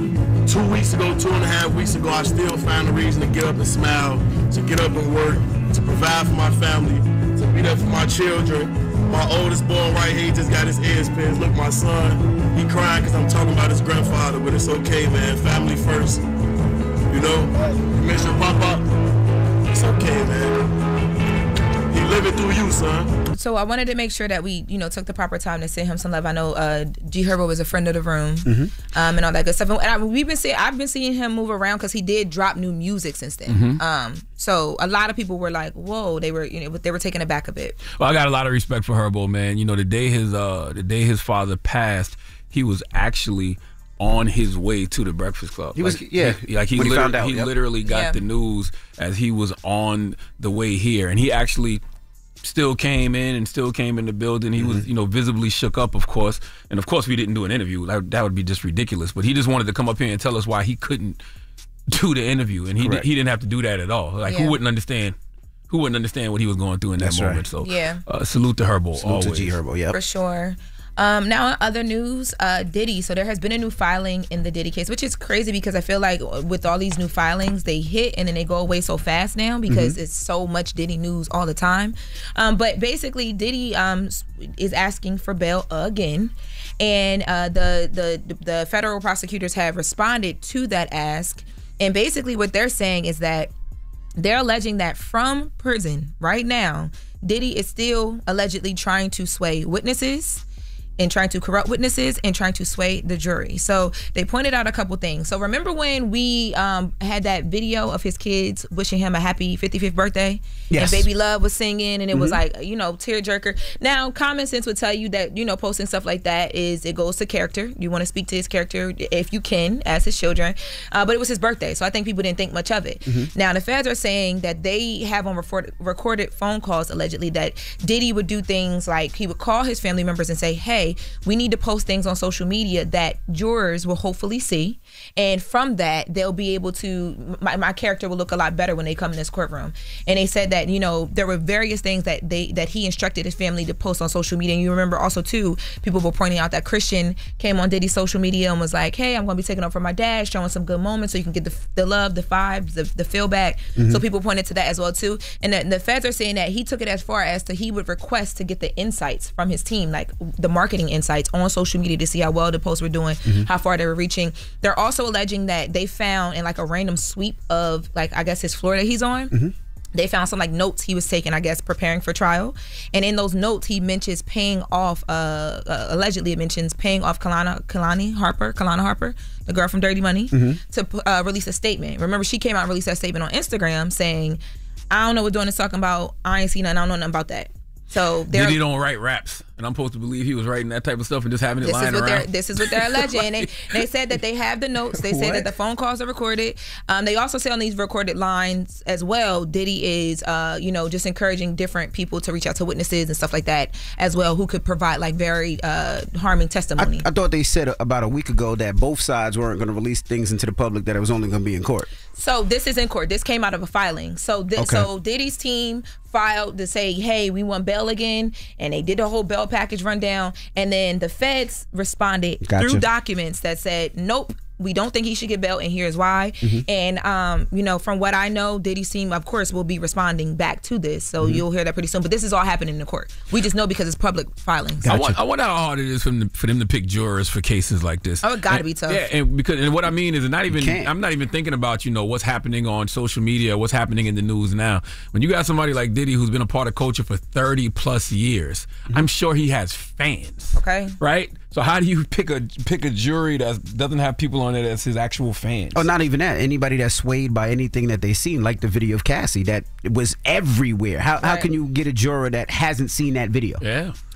two weeks ago, two and a half weeks ago. I still found a reason to get up and smile, to get up and work, to provide for my family, to be there for my children. My oldest boy right here he just got his ears pierced. Look, my son, he crying because I'm talking about his grandfather, but it's okay, man. Family first. You know, you miss your papa. It's okay, man. He living through you, son. So I wanted to make sure that we, you know, took the proper time to send him some love. I know uh, G Herbo was a friend of the room, Mm-hmm. um, and all that good stuff. And I, we've been seeing, I've been seeing him move around because he did drop new music since then. Mm-hmm. Um, so a lot of people were like, "Whoa!" They were, you know, they were taken aback a bit. Well, I got a lot of respect for Herbo, man. You know, the day his uh the day his father passed, he was actually on his way to the Breakfast Club. He was- Like, yeah, he, like he, when he found out, he yep. literally got Yeah. the news as he was on the way here, and he actually still came in and still came in the building. He Mm-hmm. was, you know, visibly shook up, of course. And of course, we didn't do an interview. That, that would be just ridiculous. But he just wanted to come up here and tell us why he couldn't do the interview, and he did, he didn't have to do that at all. Like, Yeah. who wouldn't understand? Who wouldn't understand what he was going through in that That's right. moment? So, Yeah. uh, salute to Herbo. Salute to. G Herbo. Yep. For sure. Um, now, in other news, uh, Diddy. So there has been a new filing in the Diddy case, which is crazy because I feel like with all these new filings, they hit and then they go away so fast now because it's so much Diddy news all the time. Um, but basically, Diddy um, is asking for bail again, and uh, the the the federal prosecutors have responded to that ask. And basically, what they're saying is that they're alleging that from prison right now, Diddy is still allegedly trying to sway witnesses and trying to corrupt witnesses and trying to sway the jury. So they pointed out a couple things. So remember when we um, had that video of his kids wishing him a happy 55th birthday? Yes. And Baby Love was singing and it was like, you know, tearjerker. Now, common sense would tell you that, you know, posting stuff like that is, it goes to character. You want to speak to his character if you can as his children. Uh, but it was his birthday. So I think people didn't think much of it. Now, the feds are saying that they have on recorded, recorded phone calls allegedly that Diddy would do things like he would call his family members and say, hey, we need to post things on social media that jurors will hopefully see. And from that, they'll be able to, my, my character will look a lot better when they come in this courtroom. And they said that, you know, there were various things that they, that he instructed his family to post on social media. And you remember also too, people were pointing out that Christian came on Diddy's social media and was like, hey, I'm going to be taking for my dad, showing some good moments so you can get the, the love, the vibes, the, the feel back. Mm-hmm. So people pointed to that as well too. And the, the feds are saying that he took it as far as to he would request to get the insights from his team, like the marketing insights on social media to see how well the posts were doing, how far they were reaching. They're also alleging that they found in like a random sweep of like I guess his floor that he's on. They found some like notes he was taking, I guess, preparing for trial. And in those notes, he mentions paying off. Uh, uh allegedly, it mentions paying off Kalana, Kalani Harper, Kalana Harper, the girl from Dirty Money, to uh, release a statement. Remember, she came out and released that statement on Instagram saying, "I don't know what doing is talking about. I ain't seen nothing. I don't know nothing about that." So they're don't write raps, and I'm supposed to believe he was writing that type of stuff and just having it this is lying what around. this is what they're alleging. And they, they said that they have the notes. They said that the phone calls are recorded. Um, they also say on these recorded lines as well, Diddy is uh, you know, just encouraging different people to reach out to witnesses and stuff like that as well, who could provide like very uh harming testimony. I thought they said about a week ago that both sides weren't going to release things into the public that it was only going to be in court. So this is in court. This came out of a filing. So thi- Okay. so Diddy's team filed to say, "Hey, we want bail again," and they did the whole bail package rundown. And then the feds responded Gotcha. through documents that said, "Nope." We don't think he should get bail, and here's why. Mm-hmm. And um, you know, from what I know, Diddy seem, of course, will be responding back to this. So Mm-hmm. you'll hear that pretty soon. But this is all happening in the court. We just know because it's public filings. I, want, I wonder how hard it is for them, to, for them to pick jurors for cases like this. Oh, it gotta And- be tough. Yeah, and because and what I mean is not even. I'm not even thinking about you know what's happening on social media, what's happening in the news now. When you got somebody like Diddy who's been a part of culture for 30 plus years, I'm sure he has fans. Okay. right? So how do you pick a pick a jury that doesn't have people on it as his actual fans? Oh, not even that. Anybody that's swayed by anything that they seen, like the video of Cassie, that was everywhere. How, how can you get a juror that hasn't seen that video? yeah.